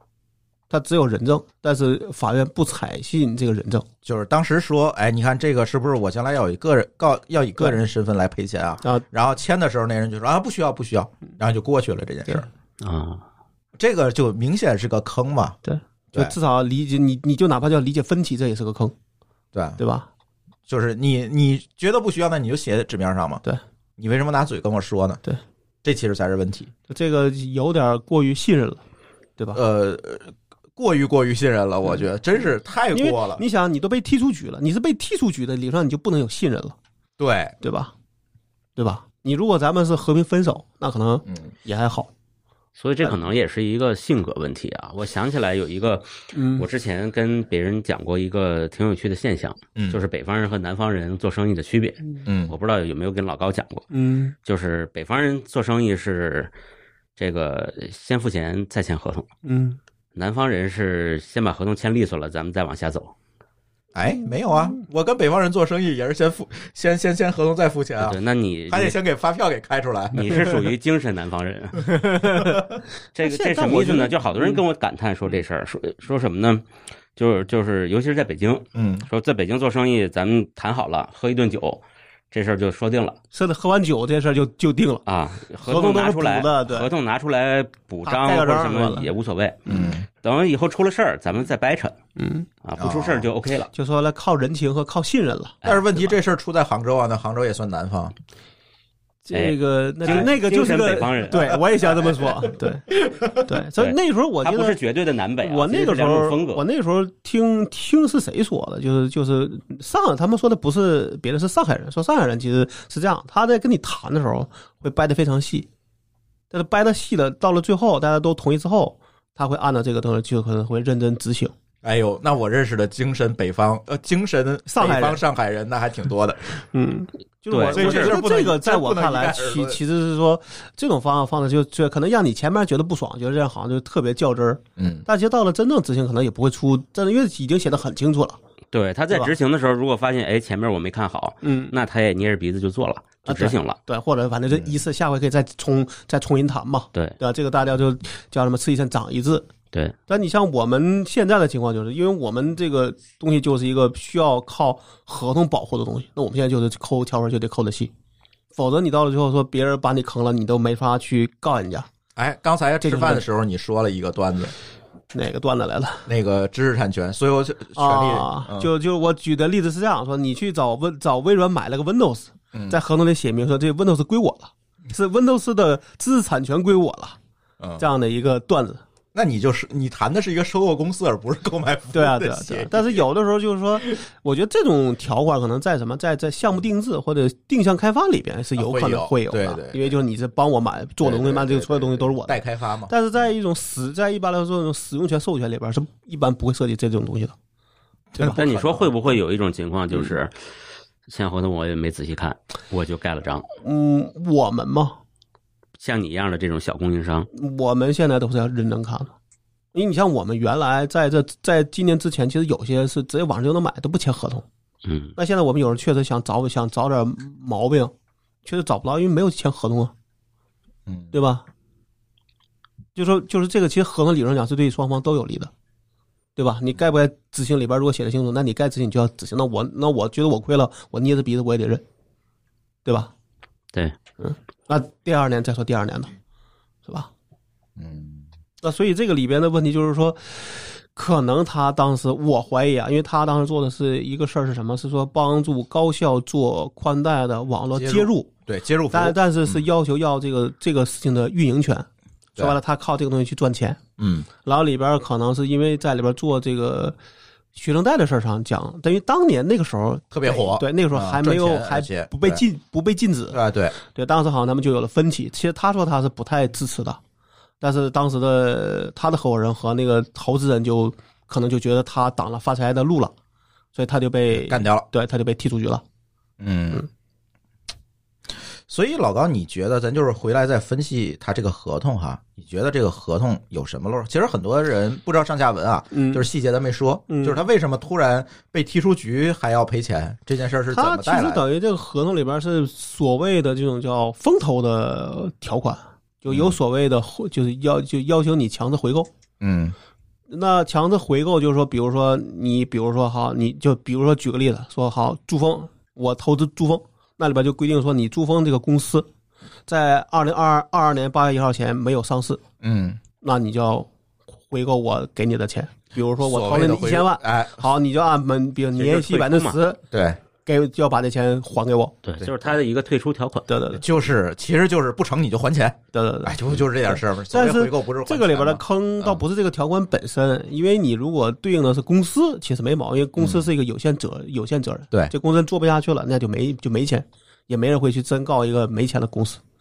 他只有人证，但是法院不采信这个人证就是当时说，哎，你看这个是不是我将来要以个人告要以个人身份来赔钱啊？啊。然后签的时候，那人就说啊，不需要，不需要，然后就过去了这件事儿。啊，这个就明显是个坑嘛，就对至少理解你，你就哪怕叫理解分歧，这也是个坑，对吧，对吧？就是你你觉得不需要，那你就写在纸面上嘛。对，你为什么拿嘴跟我说呢？对，这其实才是问题。这个有点过于信任了，对吧？呃，过于过于信任了，我觉得真是太因为呃过了。你想，你都被踢出局了，你是被踢出局的，理论上你就不能有信任了，对，对吧？对吧？你如果咱们是和平分手，那可能嗯也还好。所以呃这可能也是一个性格问题啊。我想起来有一个，嗯我之前跟别人讲过一个挺有趣的现象，嗯，就是北方人和南方人做生意的区别。嗯我不知道有没有跟老高讲过，嗯就是北方人做生意是这个先付钱再签合同，嗯，南方人是先把合同签利索了，咱们再往下走。哎，没有啊，我跟北方人做生意也是先付先先先合同再付钱啊对，，那你还得先给发票给开出来。你是属于精神南方人。啊 这个这什么意思呢？就好嗯多人跟我感叹说这事儿，说说什么呢？就是就是，尤其是在北京，嗯说在北京做生意，咱们谈好了，喝一顿酒，这事儿就说定了甚至喝完酒这事儿就就定了。啊。合合同同都是拿出来，补的对合同拿出来补啊章盖个章或者什完么了也无所谓。嗯等以后出了事儿，咱们再掰扯嗯，啊，不出事儿就 OK 了。哎就说了靠人情和靠信任了。但是问题这事儿出在杭州啊，那杭州也算南方。这个那哎就那个就是精神个北方人啊对我也想这么 说。对对，所以那时候我它记不得是绝对的南北啊，我那个时这是两候种风我格，那时候听听是谁说的，就是就是上他们说的不是别的，是上海人说上海人其实是这样，他在跟你谈的时候会掰得非常细，但是掰得细了，到了最后大家都同意之后，他会按照这个东西就可能会认真执行。哎呦，那我认识的精神北方呃精神上海北人方上海人那还挺多的。嗯，就是我，我对所觉以这事得不能这个在我看来，这不能一概而其论其实是说这种方案放的就就可能让你前面觉得不爽，觉得这样好像就特别较真儿，嗯但其实到了真正执行，可能也不会出，真的因为已经写的很清楚了。对，他在对吧执行的时候，如果发现哎前面我没看好，嗯，那他也捏着鼻子就做了，就啊执行了。对，或者反正就一次，下回可以再重再重新谈嘛，对 对吧？这个大家就叫什么吃一堑长一智。对，但你像我们现在的情况，就是因为我们这个东西就是一个需要靠合同保护的东西，那我们现在就是抠条文就得抠的细，否则你到了最后说别人把你坑了，你都没法去告人家。哎，刚才这吃个饭的时候你说了一个段子，哪个段子来了那个知识产权所有权权利，啊嗯？就就我举的例子是这样说：你去找微找微软买了个 Windows，嗯在合同里写明说这 Windows 归我了，是 Windows 的知识产权归我了，嗯这，样的一个段子。那你就是你谈的是一个收购公司，而不是购买 服务对啊，的对啊，对协啊议。但是有的时候就 是说，我觉得这种条款可能在什么，在在项目定制或者定向开发里边是有啊会可有能会有对的，对因为就是你是帮我买做的东西嘛，对对对这个所有东西都是我的。代开发嘛。但是在一种使在一般来说这种使用权授权里边是一般不会涉及这种东西的，啊对吧？那你说会不会有一种情嗯况，就是像合同我也没仔细看，我就盖了章？嗯，我们嘛，像你一样的这种小供应商，我们现在都是要认真看的。因为你像我们原来在这在今年之前，其实有些是直接网上就能买，都不签合同。嗯，那现在我们有人确实想找想找点毛病，确实找不到，因为没有签合同啊，嗯，对吧？就说就是这个，其实合同理论上讲是对双方都有利的，对吧？你该不该执行里边如果写的清楚，那你该执行你就要执行。那我那我觉得我亏了，我捏着鼻子我也得认，对吧？嗯对，那第二年再说第二年的，是吧？嗯，那所以这个里边的问题就是说，可能他当时我怀疑啊，因为他当时做的是一个事儿是什么？是说帮助高校做宽带的网络接入接入，对，接入服但务，但是是要求要这个这个事情的运营权。对说白了，他靠这个东西去赚钱，嗯然后里边可能是因为在里边做这个学生贷的事儿上讲，等于当年那个时候特别火对，那个时候啊还没有赚钱还而且不被对禁不被禁止，啊，对，对，当时好像他们就有了分歧。其实他说他是不太支持的，但是当时的他的合伙人和那个投资人就可能就觉得他挡了发财的路了，所以他就被干掉了。对，他就被踢出局了。嗯，所以老高，你觉得咱就是回来再分析他这个合同哈？你觉得这个合同有什么漏？其实很多人不知道上下文啊，嗯就是细节咱没说，嗯就是他为什么突然被踢出局还要赔钱，这件事儿是怎么他其带实来的？等于这个合同里边是所谓的这种叫风投的条款，就有所谓的就是要就要求你强制回购。嗯那强制回购就是说，比如说你，比如说好，你就比如说举个例子，说好珠峰，我投资珠峰，那里边就规定说，你珠峰这个公司在二零二二二年八月一号前没有上市，嗯，那你就要回购我给你的钱。比如说我所投谓了的你一千万回，哎，好，你就按本，比如就是年息百退分出之嘛十对，给，就要把这钱还给我。对，对就是他的一个退出条款。对对对就是其实就是不成你就还钱，对对对哎，。就就是这点事儿嘛。所但谓是回购不是还这个里边钱的吗嗯坑倒不是这个条款本身，因为你如果对应的是公司，其实没毛病。公司是一个有限责有限责任，嗯对这公司做不下去了，那就没就没钱，也没人会去真告一个没钱的公司。嗯